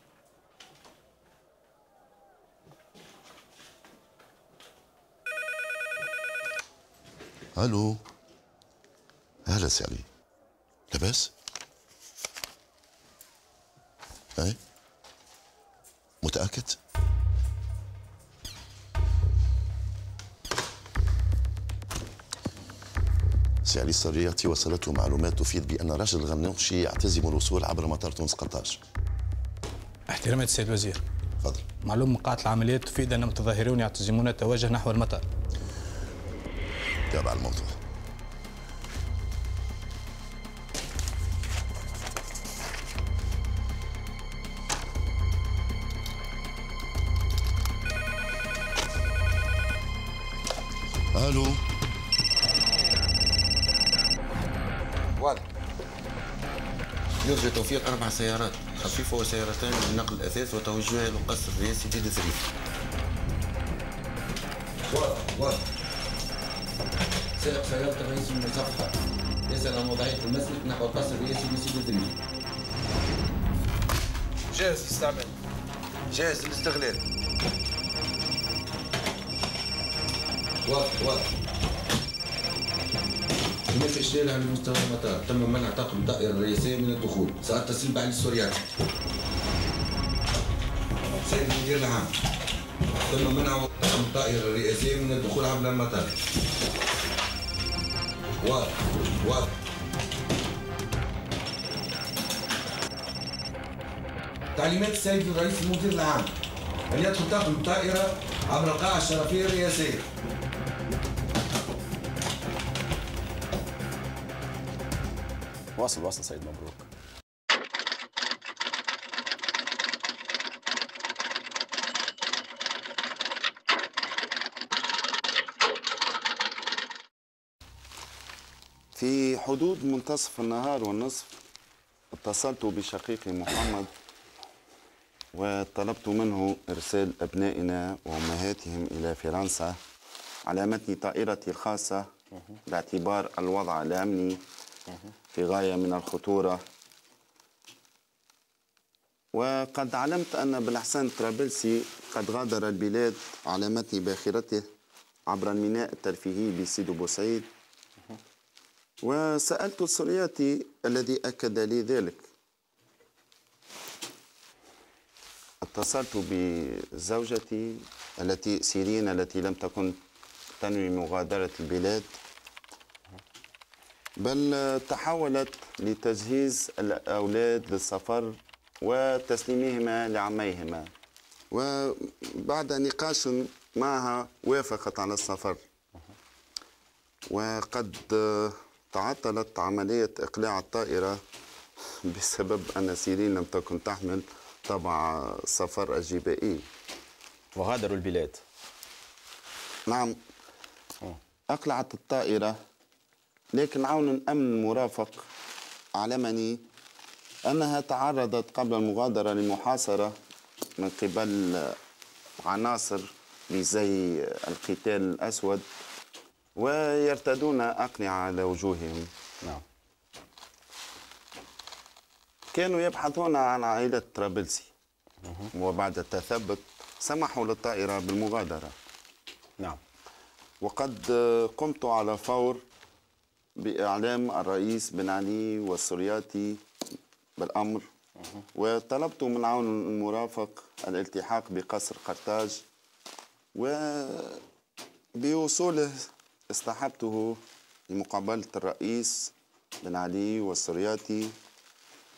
ألو أهلا سالي لاباس اي متأكد؟ سي علي السرياتي وصلته معلومات تفيد بأن راشد الغنوشي يعتزم الوصول عبر مطار تونس قرطاج احترامات السيد الوزير تفضل. معلوم من قاعة العمليات تفيد أن المتظاهرون يعتزمون التوجه نحو المطار. تابع الموضوع. ألو. واضح. يرجى توفير أربع سيارات خفيفة وسيارتان لنقل الأثاث وتوجهها إلى القصر الرئاسي دي 3 واضح واضح. سائق سيارة الرئيس المصفحة يسأل عن وضعية المسلك نحو القصر الرئاسي دي 3 جاهز للاستعمال جاهز للاستغلال. واضح واضح. هناك إشلال على مستوى المطار تم منع طاقم الطائرة الرئيسية من الدخول. سأل تسليم علي السورياتي سيد المدير العام تم منع طاقم الطائرة الرئيسية من الدخول عبر المطار. واضح واضح. تعليمات السيد الرئيس المدير العام أن يدخل طاقم الطائرة عبر القاعة الشرفية الرئاسية. واصل واصل سيد مبروك. في حدود منتصف النهار والنصف اتصلت بشقيقي محمد وطلبت منه إرسال أبنائنا وأمهاتهم إلى فرنسا على متن طائرتي الخاصة باعتبار الوضع الأمني. في غاية من الخطورة. وقد علمت أن بالحسن طرابلسي قد غادر البلاد على متن باخرته عبر الميناء الترفيهي بسيدو بوسعيد. وسألت السورياتي الذي أكد لي ذلك. اتصلت بزوجتي التي سيرين التي لم تكن تنوي مغادرة البلاد. بل تحولت لتجهيز الأولاد للسفر وتسليمهما لعميهما. وبعد نقاش معها وافقت على السفر. وقد تعطلت عملية إقلاع الطائرة بسبب أن سيرين لم تكن تحمل طبع السفر الجبائي. وغادروا البلاد. نعم. أقلعت الطائرة لكن عون الأمن المرافق علمني أنها تعرضت قبل المغادرة لمحاصرة من قبل عناصر بزي القتال الأسود ويرتدون أقنعة على وجوههم نعم. كانوا يبحثون عن عائلة طرابلسي وبعد التثبت سمحوا للطائرة بالمغادرة. نعم. وقد قمت على فور بإعلام الرئيس بن علي والسورياتي بالأمر. وطلبت من عون المرافق الالتحاق بقصر قرطاج وبوصوله اصطحبته لمقابلة الرئيس بن علي والسورياتي